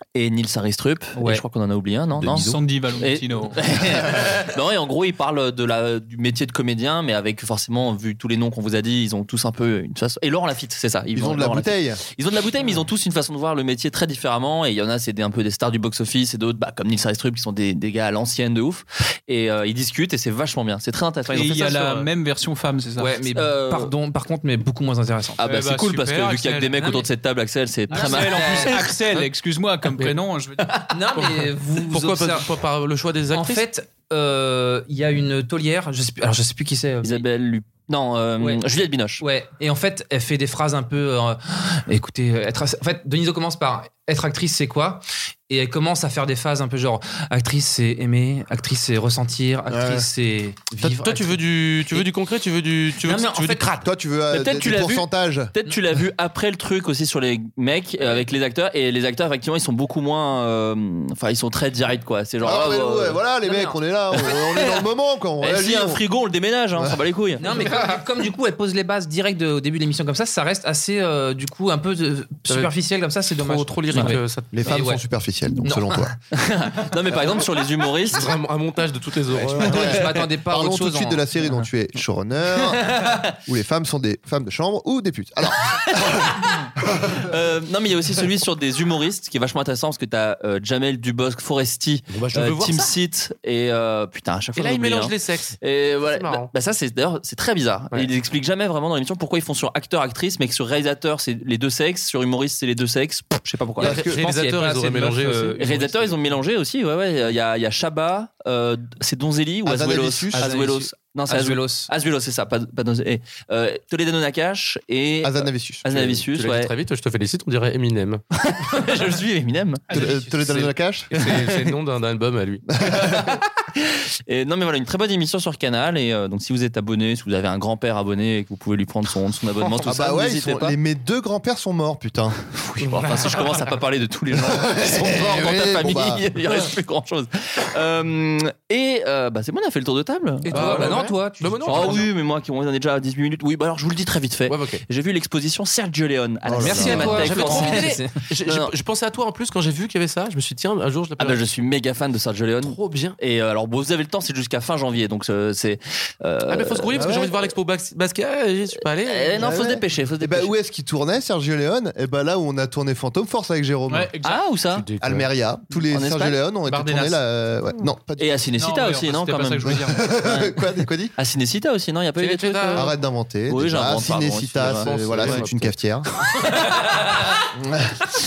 et Nils Aristrup. Ouais. Et je crois qu'on en a oublié un, non, non Sandy Et- Valentino. non, et Bah en gros, ils parlent de la, du métier de comédien, mais avec forcément, vu tous les noms qu'on vous a dit, ils ont tous un peu une façon. Et Laurent Lafitte, c'est ça. Ils ont de la Laurent Lafitte. bouteille. Ils ont de la bouteille, mais ils ont tous une façon de voir le métier très différemment. Et il y en a, c'est des- un peu des stars du box-office, et d'autres, bah, comme Nils Aristrup, qui sont des, des gars à l'ancienne de ouf. Et euh, ils discutent, et c'est vachement bien. C'est très intéressant. Ils ont Et fait il y ça a sur, la euh, même version femme, c'est ça Eh Ouais, mais Euh, pardon, par contre, mais beaucoup moins intéressant. Ah bah, c'est cool parce que vu qu'il y a que des mecs autour de cette table, Axel, c'est Ah, très mal. Axel, en plus, Axel, excuse-moi, comme prénom, je veux dire. Hein Non, mais vous. Pourquoi observez- pas, pas par le choix des En actrices fait, euh, il y a une taulière, je sais plus, alors je sais plus qui c'est. euh, Isabelle Lu- Non, euh, Ouais. Juliette Binoche. Ouais, et en fait, elle fait des phrases un peu. euh, écoutez, euh, être. En fait, Deniso commence par être actrice, c'est quoi Et elle commence à faire des phases un peu genre actrice, c'est aimer, actrice, c'est ressentir, actrice, c'est Toi, vivre. toi, tu veux du, tu veux du concret, tu veux du, tu veux, Non, mais en tu veux fait, du crade. Toi, tu veux euh, Mais peut-être des- tu des l'as vu. pourcentages. Peut-être tu l'as vu après le truc aussi sur les mecs euh, avec les acteurs et les acteurs effectivement ils sont beaucoup moins euh, enfin ils sont très directs quoi c'est genre Ah, ah, ouais, bah, ouais, voilà, les Non, mais mecs, non. on est là, on, on est dans le moment quand on eh, réagit, s'il y a un on- frigo on le déménage hein, on s'en bat les couilles Non, mais comme, comme du coup, elle pose les bases directes de- au début de l'émission comme ça, ça reste assez, euh, du coup, un peu de- superficiel comme ça, c'est dommage. Trop, trop lyrique. Ouais. euh, ça te- Les femmes Et ouais. sont superficielles, donc Non. selon toi. non mais par exemple sur les humoristes Vraiment un montage de toutes les Je horreurs. m'attendais- je m'attendais pas à Parlons autre tout chose. hein. de suite en- de la série dont tu es showrunner, où les femmes sont des femmes de chambre ou des putes. Alors, Euh, non mais il y a aussi celui sur des humoristes qui est vachement intéressant parce que t'as euh, Jamel Dubosc Foresti Bon, bah, je veux euh, voir Tim ça. Sit et euh, putain à chaque Et là, fois on il oublie, mélange hein. les sexes. Et voilà. C'est marrant. Bah, bah ça, c'est d'ailleurs, c'est très bizarre. Ouais. Ils expliquent jamais vraiment dans l'émission pourquoi ils font sur acteur-actrice, mais que sur réalisateur, c'est les deux sexes, sur humoriste, c'est les deux sexes. Pff, Je sais pas pourquoi. Parce que Je pense qu'il y a réalisateurs, pas ils assez auraient de meufs, mélangé euh, aussi. Les réalisateurs, ils ont mélangé aussi. Ouais, ouais. Il y a, il y a Chabat, euh, c'est Donzelli ou Azuelos Azanavicius. Azuelos. Non, c'est Azuelos. Azuelos. Azuelos, c'est ça, pas, pas Donzelli. Euh, Toledano Nakash et Azanavicius. Azanavicius, Tu l'as dit ouais. très vite, je te félicite, on dirait Eminem. Je suis Eminem. Te- euh, te le donne dans la cache Bah, C'est c'est le nom d'un d'un album à lui. Et non, mais voilà, une très bonne émission sur Canal. Et euh, donc, si vous êtes abonné, si vous avez un grand-père abonné et que vous pouvez lui prendre son, son abonnement, tout ah bah ça, ouais, ils n'hésitez sont- pas. les- mes deux grands-pères sont morts, putain. Oui, bon, enfin, si je commence à pas parler de tous les gens qui sont morts dans ta Oui, bon, famille, bah. il reste plus grand chose. et euh, bah, c'est bon, on a fait le tour de table. Et toi, bah non, toi, tu- Ah non, oh, toi, oui, mais moi, qui on est déjà à 18 minutes. Oui, bah alors je vous le dis très vite fait. J'ai vu l'exposition Sergio Leone. À la Oh là là. Cinémathèque J'avais trop française. oublié. Je- je- Je pensais à toi en plus quand j'ai vu qu'il y avait ça. Je me suis dit, tiens, un jour je Ah l'appelle. bah, je suis méga fan de Sergio Leone. Trop bien. Et euh, alors bon, vous avez le temps, c'est jusqu'à fin janvier, donc euh, c'est. Ah, mais faut se grouiller parce que j'ai envie de voir l'expo bas- basket. Ah, Je suis pas allé. non, faut se Ouais. dépêcher, faut se bah, Eh dépêcher. ben, où est-ce qu'il tournait, Sergio Leone Et ben là où on a tourné Fantôme Force avec Jérôme. ah, où ça Almeria. Tous les En Sergio Espagne Leone ont été Bardenas. tournés là. euh, ouais. Non, pas du Et à Cinecittà Non, aussi, ouais, non c'était quand pas même. ça que je voulais dire, ah quoi, quoi dit À Cinecittà aussi, non Il n'y a pas eu des trucs. euh, Arrête d'inventer. Oui, déjà. j'invente, pardon, Cinecittà, excusez-moi. c'est- voilà, Ouais, c'est une putain. cafetière.